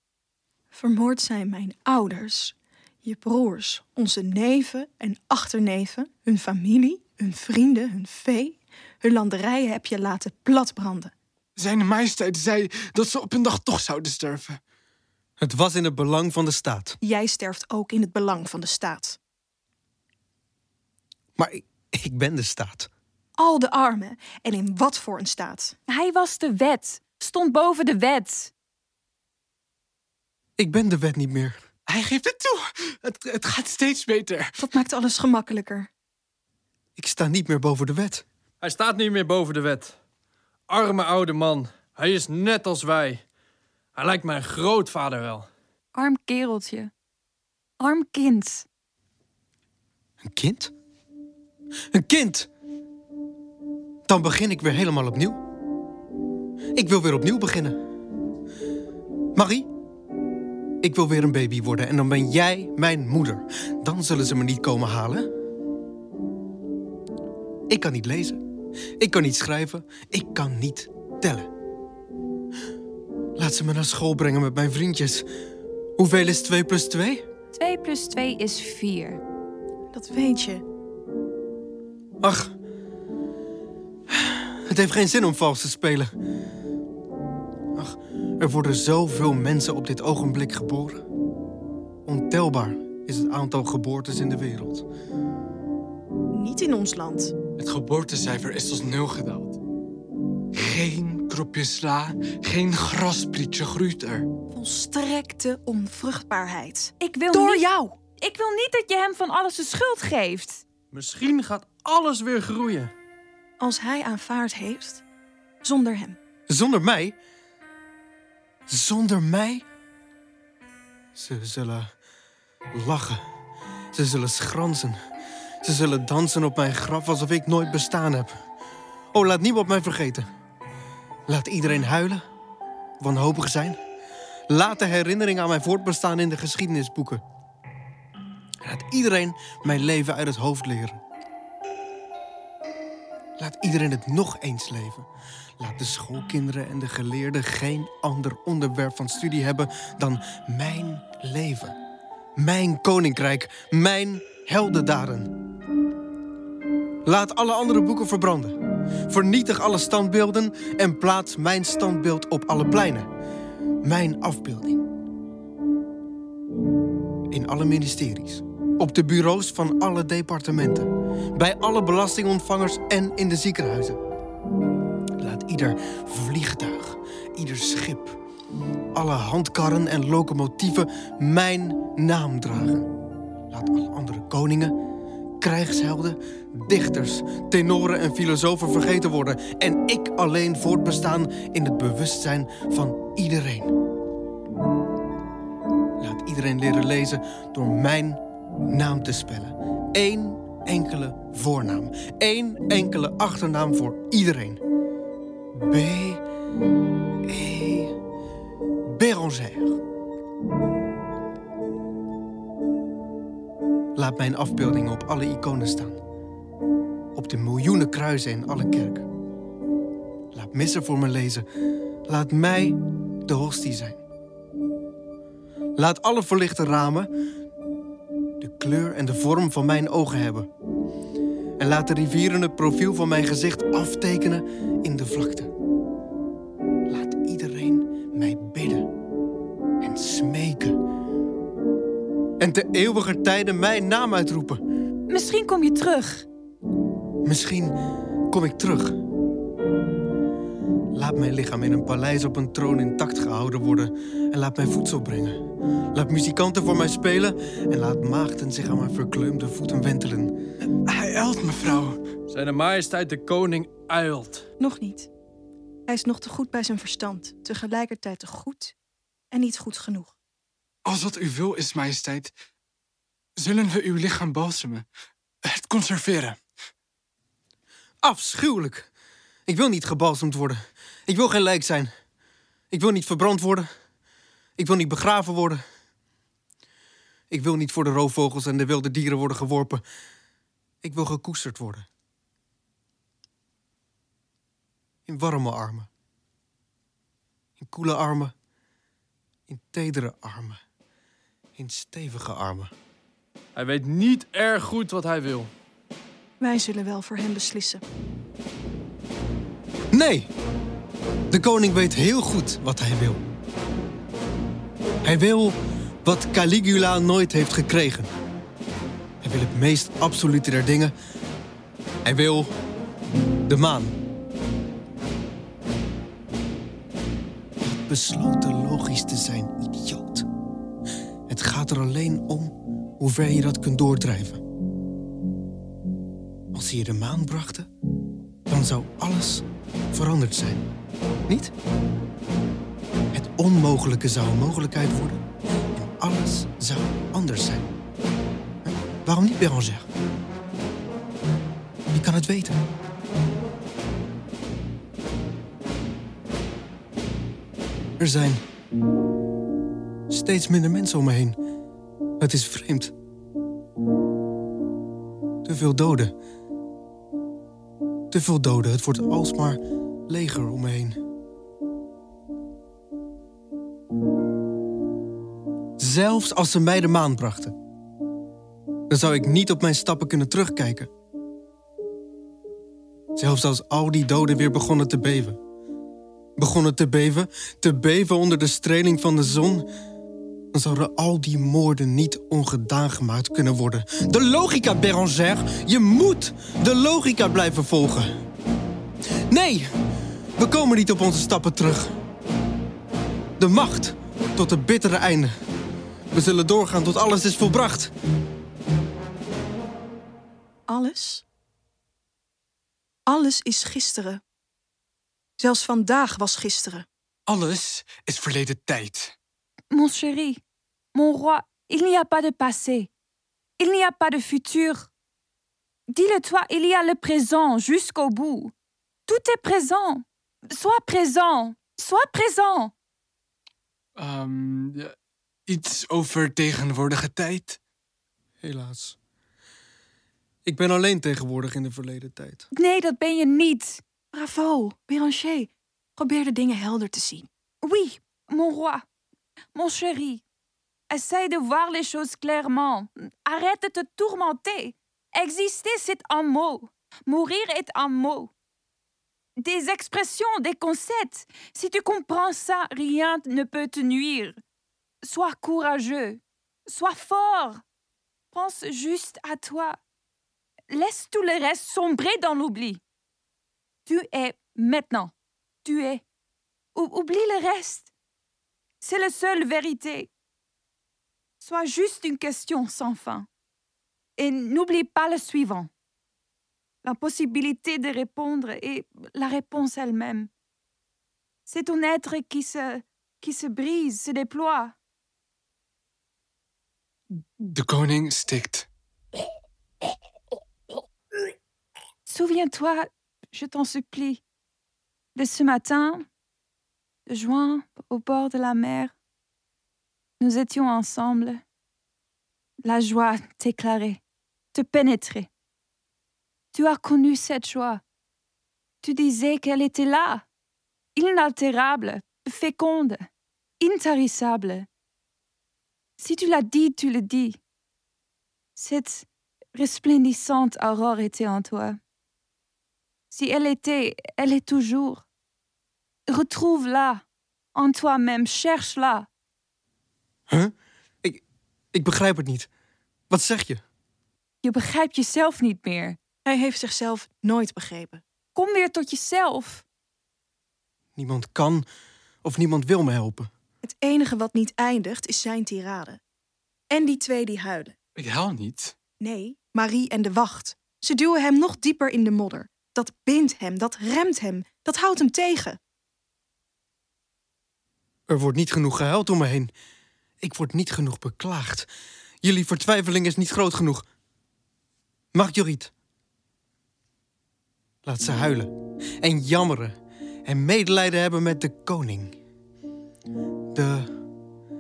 Vermoord zijn mijn ouders, je broers, onze neven en achterneven, hun familie, hun vrienden, hun vee. Hun landerijen heb je laten platbranden. Zijn majesteit zei dat ze op een dag toch zouden sterven. Het was in het belang van de staat. Jij sterft ook in het belang van de staat. Maar ik, ik ben de staat. Al de armen. En in wat voor een staat? Hij was de wet. Stond boven de wet. Ik ben de wet niet meer. Hij geeft het toe. Het, het gaat steeds beter. Dat maakt alles gemakkelijker. Ik sta niet meer boven de wet. Hij staat niet meer boven de wet. Arme oude man. Hij is net als wij. Hij lijkt mijn grootvader wel. Arm kereltje. Arm kind. Een kind? Een kind! Dan begin ik weer helemaal opnieuw. Ik wil weer opnieuw beginnen. Marie, ik wil weer een baby worden en dan ben jij mijn moeder. Dan zullen ze me niet komen halen. Ik kan niet lezen. Ik kan niet schrijven. Ik kan niet tellen. Laat ze me naar school brengen met mijn vriendjes. Hoeveel is 2 plus 2? 2 plus 2 is 4. Dat weet je. Ach, het heeft geen zin om vals te spelen. Ach, er worden zoveel mensen op dit ogenblik geboren. Ontelbaar is het aantal geboortes in de wereld. Niet in ons land. Het geboortecijfer is tot nul gedaald. Geen kropje sla, geen grasprietje groeit er. Volstrekte onvruchtbaarheid. Ik wil Door niet... jou. Ik wil niet dat je hem van alles de schuld geeft. Misschien gaat alles weer groeien. Als hij aanvaard heeft zonder hem. Zonder mij? Zonder mij? Ze zullen lachen. Ze zullen schransen. Ze zullen dansen op mijn graf alsof ik nooit bestaan heb. Oh, laat niemand mij vergeten. Laat iedereen huilen, wanhopig zijn. Laat de herinnering aan mijn voortbestaan in de geschiedenisboeken. Laat iedereen mijn leven uit het hoofd leren. Laat iedereen het nog eens leven. Laat de schoolkinderen en de geleerden geen ander onderwerp van studie hebben dan mijn leven. Mijn koninkrijk, mijn heldendaden. Laat alle andere boeken verbranden. Vernietig alle standbeelden en plaats mijn standbeeld op alle pleinen. Mijn afbeelding. In alle ministeries. Op de bureaus van alle departementen. Bij alle belastingontvangers en in de ziekenhuizen. Laat ieder vliegtuig, ieder schip, alle handkarren en locomotieven mijn naam dragen. Laat alle andere koningen, krijgshelden, dichters, tenoren en filosofen vergeten worden en ik alleen voortbestaan in het bewustzijn van iedereen. Laat iedereen leren lezen door mijn naam te spellen. Eén enkele voornaam, één enkele achternaam voor iedereen. B. E. Laat mijn afbeeldingen op alle iconen staan. Op de miljoenen kruisen in alle kerken. Laat missen voor me lezen. Laat mij de hostie zijn. Laat alle verlichte ramen de kleur en de vorm van mijn ogen hebben. En laat de rivieren het profiel van mijn gezicht aftekenen in de vlakte. Laat iedereen mij bidden en smeken. En te eeuwiger tijden mijn naam uitroepen. Misschien kom je terug. Misschien kom ik terug. Laat mijn lichaam in een paleis op een troon intact gehouden worden en laat mij voedsel brengen. Laat muzikanten voor mij spelen en laat maagden zich aan mijn verkleumde voeten wentelen. Hij ijlt, mevrouw. Zijn majesteit de koning uilt. Nog niet. Hij is nog te goed bij zijn verstand, tegelijkertijd te goed en niet goed genoeg. Als wat u wil is, majesteit, zullen we uw lichaam balsemen. Het conserveren. Afschuwelijk. Ik wil niet gebalsemd worden. Ik wil geen lijk zijn. Ik wil niet verbrand worden. Ik wil niet begraven worden. Ik wil niet voor de roofvogels en de wilde dieren worden geworpen. Ik wil gekoesterd worden. In warme armen. In koele armen. In tedere armen. In stevige armen. Hij weet niet erg goed wat hij wil. Wij zullen wel voor hem beslissen. Nee! De koning weet heel goed wat hij wil. Hij wil wat Caligula nooit heeft gekregen. Hij wil het meest absolute der dingen. Hij wil de maan. Besloten logisch te zijn, idioot. Het gaat er alleen om hoe ver je dat kunt doordrijven. Als je de maan brachten, dan zou alles veranderd zijn. Niet? Het onmogelijke zou een mogelijkheid worden en alles zou anders zijn. Waarom niet, Bérangère? Wie kan het weten? Er zijn steeds minder mensen om me heen. Het is vreemd. Te veel doden. Te veel doden. Het wordt alsmaar leger om me heen. Zelfs als ze mij de maan brachten, dan zou ik niet op mijn stappen kunnen terugkijken. Zelfs als al die doden weer begonnen te beven. Begonnen te beven, te beven onder de streling van de zon, dan zouden al die moorden niet ongedaan gemaakt kunnen worden. De logica, Bérangère. Je moet de logica blijven volgen. Nee, we komen niet op onze stappen terug. De macht tot het bittere einde. We zullen doorgaan tot alles is volbracht. Alles? Alles is gisteren. Zelfs vandaag was gisteren. Alles is verleden tijd. Mon chéri, mon roi, il n'y a pas de passé. Il n'y a pas de futur. Dis-le-toi, il y a le présent jusqu'au bout. Tout est présent. Sois présent. Sois présent. Ehm, iets over tegenwoordige tijd. Helaas. Ik ben alleen tegenwoordig in de verleden tijd. Nee, dat ben je niet. Bravo, Béranger. Probeer de dingen helder te zien. Oui, mon roi, mon chéri. Essaye de voir les choses clairement. Arrête de te tourmenter. Exister, c'est un mot. Mourir est un mot. Des expressions, des concepts. Si tu comprends ça, rien ne peut te nuire. Sois courageux. Sois fort. Pense juste à toi. Laisse tout le reste sombrer dans l'oubli. Tu es maintenant. Tu es. Ou- oublie le reste. C'est la seule vérité. Sois juste une question sans fin. Et n'oublie pas le suivant. L'impossibilité de répondre et la réponse elle-même. C'est ton être qui se, qui se brise, se déploie. De koning stikt. Souviens-toi, je t'en supplie, de ce matin, de juin, au bord de la mer. Nous étions ensemble. La joie t'éclairait, te pénétrait. Tu as connu cette joie. Tu disais qu'elle était là, inaltérable, féconde, intarissable. Si tu l'as dit, tu le dis. Cette resplendissante aurore était en toi. Si elle était, elle est toujours. Retrouve-la en toi-même, cherche-la. Huh? Ik, ik begrijp het niet. Wat zeg je? Je begrijpt jezelf niet meer. Hij heeft zichzelf nooit begrepen. Kom weer tot jezelf. Niemand kan of niemand wil me helpen. Het enige wat niet eindigt is zijn tirade. En die twee die huilen. Ik huil niet. Nee, Marie en de wacht. Ze duwen hem nog dieper in de modder. Dat bindt hem, dat remt hem, dat houdt hem tegen. Er wordt niet genoeg gehuild om me heen. Ik word niet genoeg beklaagd. Jullie vertwijfeling is niet groot genoeg. Marguerite. Laat ze huilen en jammeren en medelijden hebben met de koning. De